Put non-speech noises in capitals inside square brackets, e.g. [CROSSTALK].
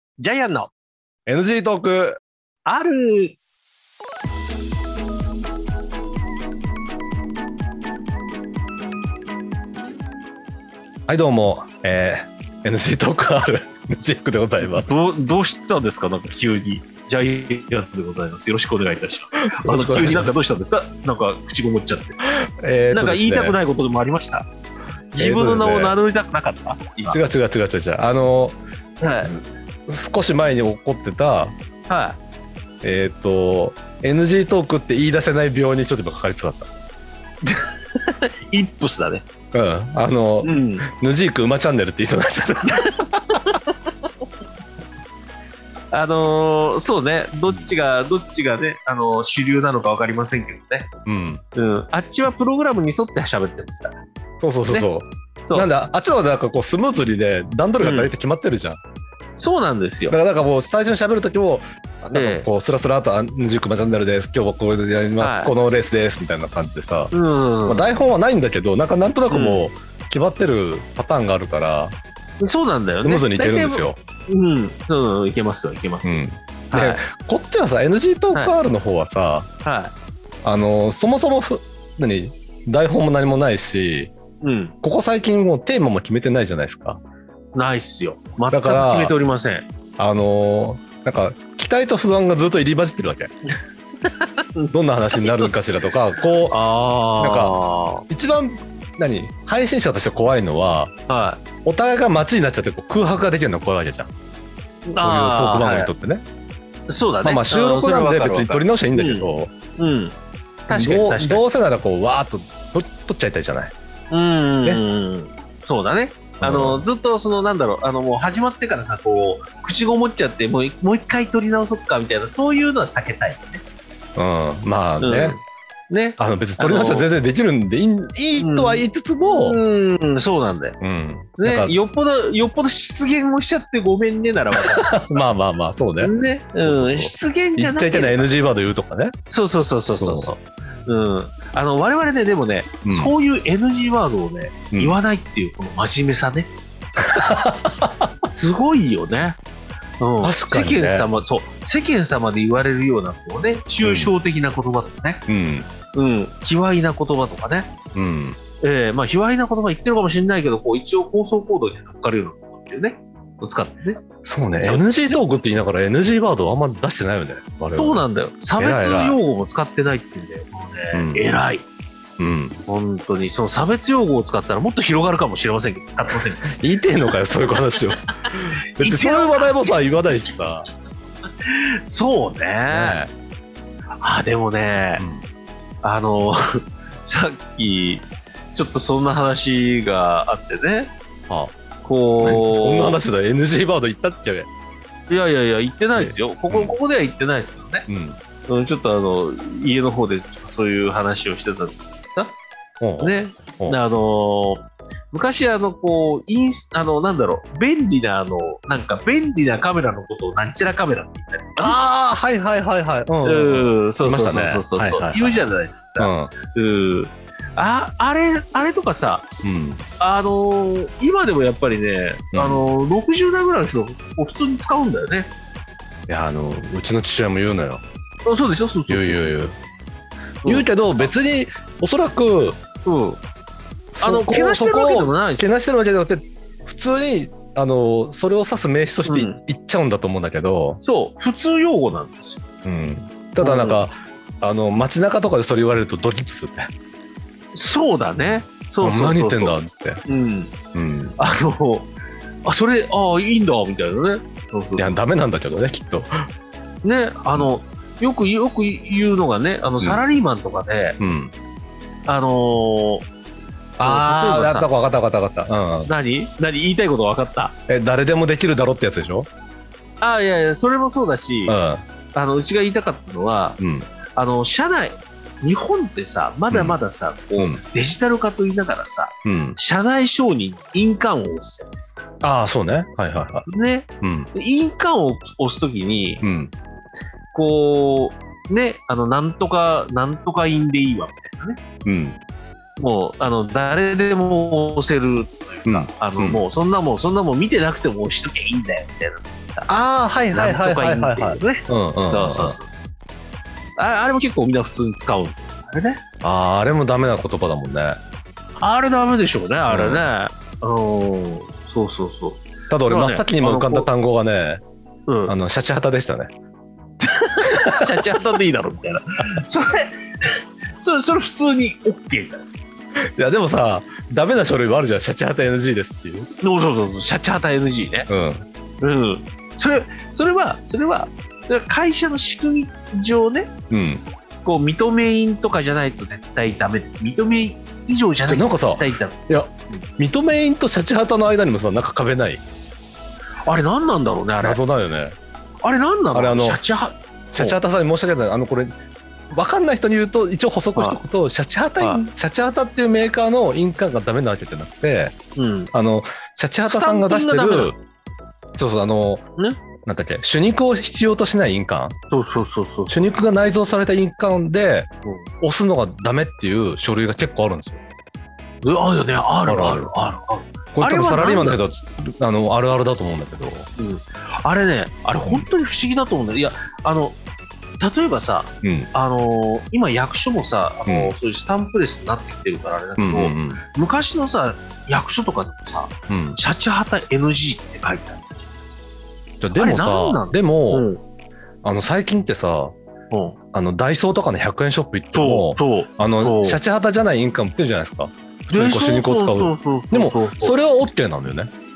ジャイアンの NG トークあるはいどうも、えー、NG トー [LAUGHS] ク R ヌジークでございますどうどうしたんですかなんか急にジャイアンでございますよろしくお願いいたします [LAUGHS] よろあのしくお願い急にしまなんすかどうしたんですかなんか口ごもっちゃって、えなんか言いたくいないことでもありました自分の名を名乗りたくなかった、今違う違う違う違う違うあのはい少し前に起こってたはえっ、と NG トークって言い出せない病にちょっと今かかりつかっいイップスだねたうんあのうんヌジーク馬チャンネルって言いそうになっちゃったあのーそうねどっちがどっちがね、あのー主流なのか分かりませんけどねうんうんあっちはプログラムに沿って喋ってますからそうそうそうそう、そうなんだあっちの方がなんかこうスムーズにね段取りが大体決まってるじゃん、そうなんですよだからなんかもう最初に喋るときもなんえかえこうスラスラと「あヌジーク馬チャンネルです今日はこれでやります、はいこのレースです」みたいな感じでさ、うん、まあ、台本はないんだけどなんかなんとなくもう決まってるパターンがあるからそうなんだよスねムーズにいけるんですよ、大体うんうんうんいけますよいけますうよ、ん、はい、ねこっちはさ NG トーク R の方はさ、はあのそもそもふ何台本も何もないしい、うん、ここ最近もうテーマも決めてないじゃないですかないっすよ。全だく決からめておりません。あのなんか期待と不安がずっと入り混じってるわ [LAUGHS] けどんな話になるのかしらとかこあう一番何配信者として怖いのはあ、はい。お互いが待ちになっちゃってこう空白ができるのが怖いわけじゃんこういうトこういうトーク番組にとってね、そうだね。まあまあ収録なんで別に撮りな直しはいいんだけど、うん。確どかにう確かに。どうせならこうわーっと撮撮っちゃいたいじゃないうんうんうん。そうだね。あの、うんずっとそのなんだろうあのもう始まってからさこう口ごもっちゃってもういもう一回取り直そっかみたいなそういうのは避けたいよね。うんまあね、うん、ね。あの別に撮り直しは全然できるんでいいいいとは言いつつも、うんうんそうなんだよ。なんかねよっぽどよっぽど失言をしちゃってごめんねならわか [LAUGHS] まあまあまあそうね、るね。そうそううそうん失言じ言ゃっなちゃけいけれなばい NG ワード言うとかね、そうそうそうそうそうそう。うん。あの我々ねでもね、うんそういう NG ワードをね、うん言わないっていうこの真面 [LAUGHS] 目さね。すごいよね。うん、確かにね世間様そう世間様で言われるようなこうね抽象的な言葉とかね、うんうん、卑猥な言葉とかね、うん、えーまあ卑猥な言葉言ってるかもしれないけど、こう一応放送行動に乗っかるようなことっていうね、を使ってね。そうね NG トークって言いながら NG ワードあんま出してないよね我々そうなんだよ。差別偉い偉い用語も使ってないっていうんだよ。もうね、うん偉い。うん本当にその差別用語を使ったらもっと広がるかもしれませんけど使ってませんけど言いてんのかよそういう話を別にそう [LAUGHS] いう話題もさ言わないし [LAUGHS] さ、そうねねあでもねえ、あの [LAUGHS] さっきちょっとそんな話があってねあこ [LAUGHS] うそんな話だよ NG ワード言ったっけいやいやいや言ってないですよ、こうこんここでは言ってないですけどね、うんうん、ちょっとあの家の方でちょっとそういう話をしてたんですさおうね、うんあの昔あのこうインスあのなんだろう便利なあのなんか便利なカメラのことをなんちゃらカメラって言ったりああはいはいはいはいうんうんうん、そうそうそいまうしたねそうそう、はいはいはい言うじゃないですうか。んうん、ああれあれとかさ、うんあのー今でもやっぱりね、うんあのー60代ぐらいの人を普通に使うんだよね。いやあのうちの父親も言うのよあそうでしょそうそう言う言う言ううん言うけど別におそらくうん、あのそこけなしてるわけでそこもないをし。けなしてるわけじゃなくて普通にあのそれを指す名詞としていうん言っちゃうんだと思うんだけど、そう普通用語なんですよ。うんただなんか、あの街中とかでそれ言われるとドキッとするねそうだね。そうそうそうそう何言ってんだって、うん。うん、あのあそれああいいんだみたいなね。そうそういやダメなんだけどねきっと、ねあのよくよく言うのがねあのサラリーマンとかで、うん、あのーああ例えばさ分かった分かった分かった分かった、何何言いたいこと分かったうん、え誰でもできるだろってやつでしょああいやいやそれもそうだし、ううんあのうちが言いたかったのはうんあの社内日本ってさまだまださ、こううんデジタル化と言いながらさうん社内承認印鑑を押すじゃないですかああそうねはいはいはいねうん印鑑を押すときにうんこうねあのなんとかなんとか印でいいわみたいなねうんもう、あの、誰でも押せる。うん、ああの、うんもう、そんなもん、そんなもん見てなくても押しときゃいいんだよ、みたいな。あーはいはいはいはいなんはいとかはいいんだよね。うんうんそうそうそうそう。ああれも結構みんな普通に使うんですよ、あれね。あーあれもダメな言葉だもんねあれダメでしょうね、あれね。うん、そうそうそただ俺そうね真っ先に今浮かんだ単語がねう。うんあ。のシャチハタでしたねシャチハタでいいだろみたいな。 [LAUGHS] それ、それ、それ普通に OK じゃないですか。いやでもさダメな書類もあるじゃんシャチハタ NG ですっていうそうそうそうそう、シャチハタ NG ね。うんうん。それ、それは、それは、それは会社の仕組み上ね、うんこう、認め員とかじゃないと絶対ダメです。認め員以上じゃないじゃあなとんかさ絶対ダメ。認め員とシャチハタの間にもさなんか壁ないあれ何なんだろうね、あれ。謎だよねあれ何なのあれあのシャチハシャチハタさんに申し訳ないあのこれ分かんない人に言うと一応補足しておくとシャチハタはシャチハタっていうメーカーの印鑑がダメなわけじゃなくてうん。あのシャチハタさんが出してスタンプがダメるそうそうあの、ねなんだっけ主肉を必要としない印鑑そうそうそうそう。主肉が内蔵された印鑑でうん押すのがダメっていう書類が結構あるんですようわあるよね、あるああるるあるある。これ多分あれはサラリーマンだけどあのあるあるだと思うんだけどあれね、あれ本当に不思議だと思うんだよ。いや、あの、例えばさ、うんあのー今役所もさ、あのーうんそういうスタンプレスになってきてるからあれだけうど、んうんうん昔のさ役所とかでもさうんシャチハタ NG って書いてある、じゃあでもあれなんなさのでも、うんあの最近ってさうん、あのダイソーとかの100円ショップ行ってそもうそうあそうのシャチハタじゃない印鑑売ってるじゃないですか普通でにこう主肉を使うそうそうそうそうでもそうそれは OK なんだよね、